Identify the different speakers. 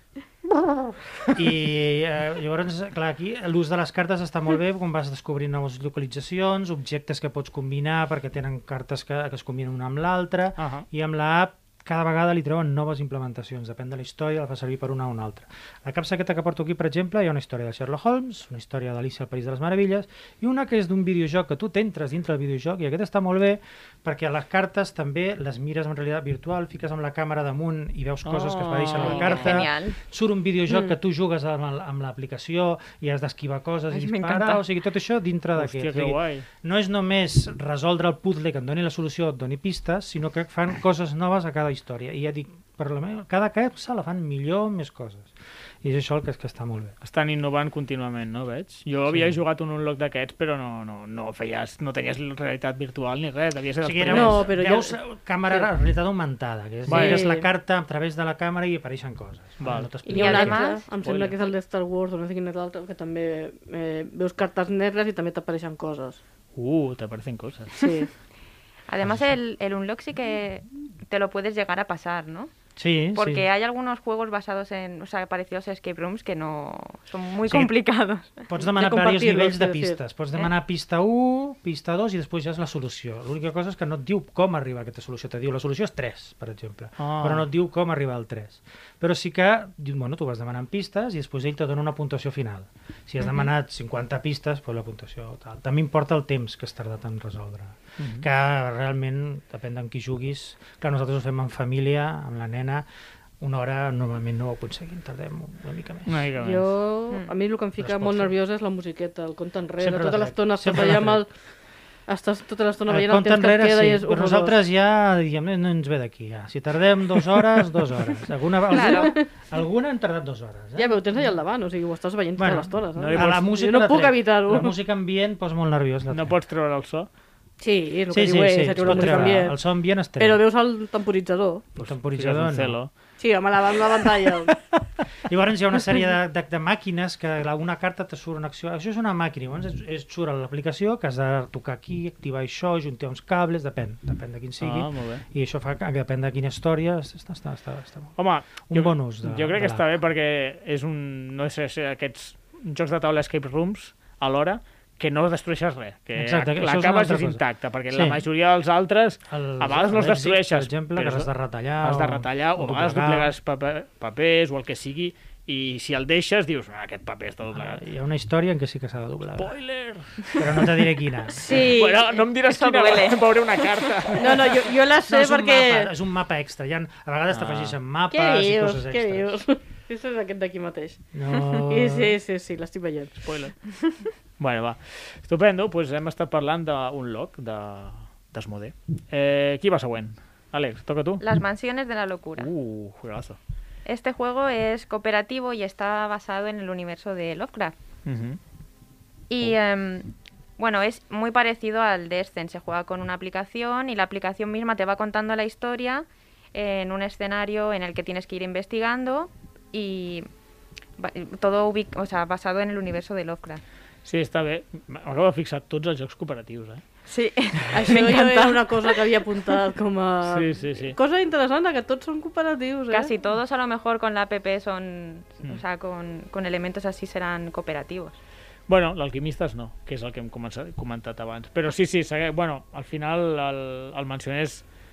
Speaker 1: I eh, llavors, clar, aquí l'ús de les cartes està molt bé quan vas descobrint noves localitzacions, objectes que pots combinar perquè tenen cartes que, que es combinen una amb l'altra
Speaker 2: Ahà.
Speaker 1: i amb l'app cada vegada li treuen noves implementacions, depèn de la història, la fa servir per una o una altra. La capsa aquesta que porto aquí, per exemple, hi ha una història de Sherlock Holmes, una història d'Alicia al País de les Meravelles, i una que és d'un videojoc, que tu t'entres dintre del videojoc, i aquest està molt bé, perquè les cartes també les mires en realitat virtual, fiques amb la càmera damunt i veus coses que es apareixen a
Speaker 2: Oh,
Speaker 1: la
Speaker 3: qué
Speaker 1: carta
Speaker 3: genial.
Speaker 1: surt un videojoc mm. que tu jugues amb, el- amb l'aplicació i has d'esquivar coses
Speaker 3: Ai,
Speaker 1: i
Speaker 3: m'encanta.
Speaker 1: disparar, o sigui, tot això dintre d'aquest.
Speaker 2: Hòstia,
Speaker 1: O
Speaker 2: que
Speaker 1: sigui,
Speaker 2: guai.
Speaker 1: No és només resoldre el puzzle que et doni la solució, et doni pistes, sinó que fan coses noves a cada història. I ja dic, per la meva, cada capsa la fan millor, més coses. I és això el que, és que està molt bé.
Speaker 2: Estan innovant contínuament, no veig? Jo havia jugat un Unlock d'aquests, però no, no, no, feies, no tenies realitat virtual ni res, devia ser dels
Speaker 1: O sigui, era
Speaker 2: primers.
Speaker 4: No,
Speaker 1: no,
Speaker 4: però
Speaker 1: però
Speaker 4: jo-
Speaker 1: veus càmera, realitat augmentada, que és,
Speaker 2: Vale.
Speaker 1: mires la
Speaker 4: Sí.
Speaker 1: carta a través de la càmera i apareixen coses.
Speaker 2: Val.
Speaker 1: t'explico
Speaker 4: I n'hi ha un
Speaker 3: I
Speaker 1: res.
Speaker 4: altre,
Speaker 3: además-
Speaker 4: em sembla que és el de Star Wars o no sé quin és l'altre, que també eh, veus cartes negres i també t'apareixen coses.
Speaker 2: Uh, t'aparecen coses.
Speaker 4: Sí.
Speaker 3: Además, el, el Unlock sí que te lo puedes llegar a pasar, ¿no?
Speaker 1: Sí,
Speaker 3: Porque
Speaker 1: sí.
Speaker 3: hay algunos juegos basados en, o sea, parecidos a escape rooms que no son muy
Speaker 1: Sí.
Speaker 3: complicados.
Speaker 1: Pots demanar
Speaker 4: De
Speaker 1: diversos
Speaker 4: compartir-los,
Speaker 1: nivells de
Speaker 4: és a dir.
Speaker 1: pistes. Pots demanar pista 1, pista 2 i després ja és la solució. L'única cosa és que no et diu com arribar a aquesta solució. Te diu la solució és 3, per exemple,
Speaker 2: Ah.
Speaker 1: però no et diu com arribar al 3. Però sí que, diu, bueno, tu vas demanant pistes i després ell te dona una puntuació final. Si has demanat 50 pistes, doncs la puntuació tal. També importa el temps que has tardat en resoldre. Que realment, depèn d'en qui juguis, que nosaltres ho fem en família, amb la nena, una hora normalment no ho aconseguim, tardem una mica més.
Speaker 2: Una mica més.
Speaker 4: Jo, a mi el que em
Speaker 1: Però
Speaker 4: fica
Speaker 1: es pot
Speaker 4: molt
Speaker 1: fer.
Speaker 4: nerviosa és la musiqueta, el compte enrere,
Speaker 1: Sempre
Speaker 4: tota
Speaker 1: l'ha
Speaker 4: l'estona
Speaker 1: fet,
Speaker 4: estàs
Speaker 1: sempre
Speaker 4: allà
Speaker 1: l'ha
Speaker 4: amb el, Estàs tota l'estona
Speaker 1: El
Speaker 4: veient el
Speaker 1: compte
Speaker 4: temps
Speaker 1: Eh, enrere,
Speaker 4: que et queda
Speaker 1: sí,
Speaker 4: i és
Speaker 1: però
Speaker 4: horrorós.
Speaker 1: nosaltres ja, diguem, no ens ve d'aquí. Ja. Si tardem dues hores, dues hores. Alguna,
Speaker 3: Claro.
Speaker 1: alguna, alguna han tardat dues hores. Eh?
Speaker 4: Ja, però ho tens allà al davant, o sigui, ho estàs veient
Speaker 1: Bueno,
Speaker 4: totes les tones.
Speaker 2: no
Speaker 4: Eh?
Speaker 2: li
Speaker 1: a la
Speaker 2: pots-
Speaker 1: música
Speaker 4: jo no
Speaker 1: la
Speaker 4: puc
Speaker 1: trec.
Speaker 4: evitar-ho.
Speaker 1: La música ambient posa molt nerviós. La
Speaker 2: No
Speaker 1: trec.
Speaker 2: pots treure el so?
Speaker 4: Sí, és el
Speaker 1: Sí,
Speaker 4: que
Speaker 1: sí,
Speaker 4: diu és,
Speaker 1: sí,
Speaker 4: sí,
Speaker 1: es
Speaker 4: sí,
Speaker 1: pot treure.
Speaker 4: ambient.
Speaker 1: El so ambient es treu.
Speaker 4: Però veus el temporitzador.
Speaker 1: El
Speaker 2: Fiques
Speaker 1: temporitzador
Speaker 2: un
Speaker 1: no.
Speaker 2: celo.
Speaker 4: Sí, home, la, la pantalla.
Speaker 1: Llavors hi ha una sèrie de, de, de màquines que la- una carta te surt una acció. Això és una màquina, llavors és, és surt a l'aplicació que has de tocar aquí, activar això, juntar uns cables, depèn, depèn de quin sigui.
Speaker 2: Ah, molt bé.
Speaker 1: I això fa que depèn de quina història. Està, està, està, està molt
Speaker 2: Home,
Speaker 1: Un bon ús de-
Speaker 2: jo crec que
Speaker 1: de
Speaker 2: està bé perquè és un, no sé, si aquests jocs de taula escape rooms alhora que no destrueixes res, que
Speaker 1: Exacte, això és una
Speaker 2: l'acabes
Speaker 1: altra
Speaker 2: és
Speaker 1: cosa.
Speaker 2: intacta, perquè
Speaker 1: Sí.
Speaker 2: la majoria dels altres
Speaker 1: El-
Speaker 2: a vegades no els
Speaker 1: l'èxit,
Speaker 2: destrueixes.
Speaker 1: Per exemple,
Speaker 2: però
Speaker 1: que has
Speaker 2: és-
Speaker 1: de retallar.
Speaker 2: Has de retallar o, a vegades
Speaker 1: doblegar.
Speaker 2: doblegues paper, papers o el que sigui i si el deixes dius, ah, aquest paper està doblegat.
Speaker 1: Hi ha una història en què sí que s'ha de doblar.
Speaker 2: Spoiler!
Speaker 1: Però no te diré quina.
Speaker 4: Sí.
Speaker 2: Bueno, no em diràs
Speaker 3: Eso
Speaker 2: quina,
Speaker 3: duele.
Speaker 2: veuré una carta.
Speaker 4: No, no, jo, jo la
Speaker 1: No,
Speaker 4: sé
Speaker 1: és, un
Speaker 4: perquè...
Speaker 1: mapa, és un mapa extra. Hi ha, a vegades t'afegeixen
Speaker 2: Ah.
Speaker 1: mapes
Speaker 4: Què
Speaker 1: i
Speaker 4: dius?
Speaker 1: coses
Speaker 4: Què
Speaker 1: extres. Oh.
Speaker 4: dius? Això és aquest d'aquí mateix.
Speaker 1: No...
Speaker 4: Sí, sí, sí, sí l'estic veient.
Speaker 2: Spoiler. bueno, va. Estupendo, doncs hem estat parlant d'un log de d'Esmodé. Eh, qui va següent? Àlex, toca tu.
Speaker 3: Las mansiones de la locura.
Speaker 2: Uh, juegazo.
Speaker 3: Este juego es cooperativo y está basado en el universo de Lovecraft.
Speaker 2: Mhm.
Speaker 1: Oh.
Speaker 3: Y em, bueno, es muy parecido al Descent. Se juega con una aplicación y la aplicación misma te va contando la historia en un escenario en el que tienes que ir investigando y va- todo ubic- o sea, basado en el universo de Lovecraft.
Speaker 2: Sí, està bé. M'acabo de fixar tots els jocs cooperatius, eh?
Speaker 3: Sí,
Speaker 4: Això jo era una cosa que havia apuntat com a...
Speaker 2: Sí, sí, sí.
Speaker 4: Cosa interessant, que tots són cooperatius, eh?
Speaker 3: Casi todos a lo mejor con la app son,
Speaker 2: Mm.
Speaker 3: o sea, con, con elementos así serán cooperativos.
Speaker 2: Bueno, l'Alquimistes no, que és el que hem començat, comentat abans. Però sí, sí, segue... bueno, al final el, el mencioner és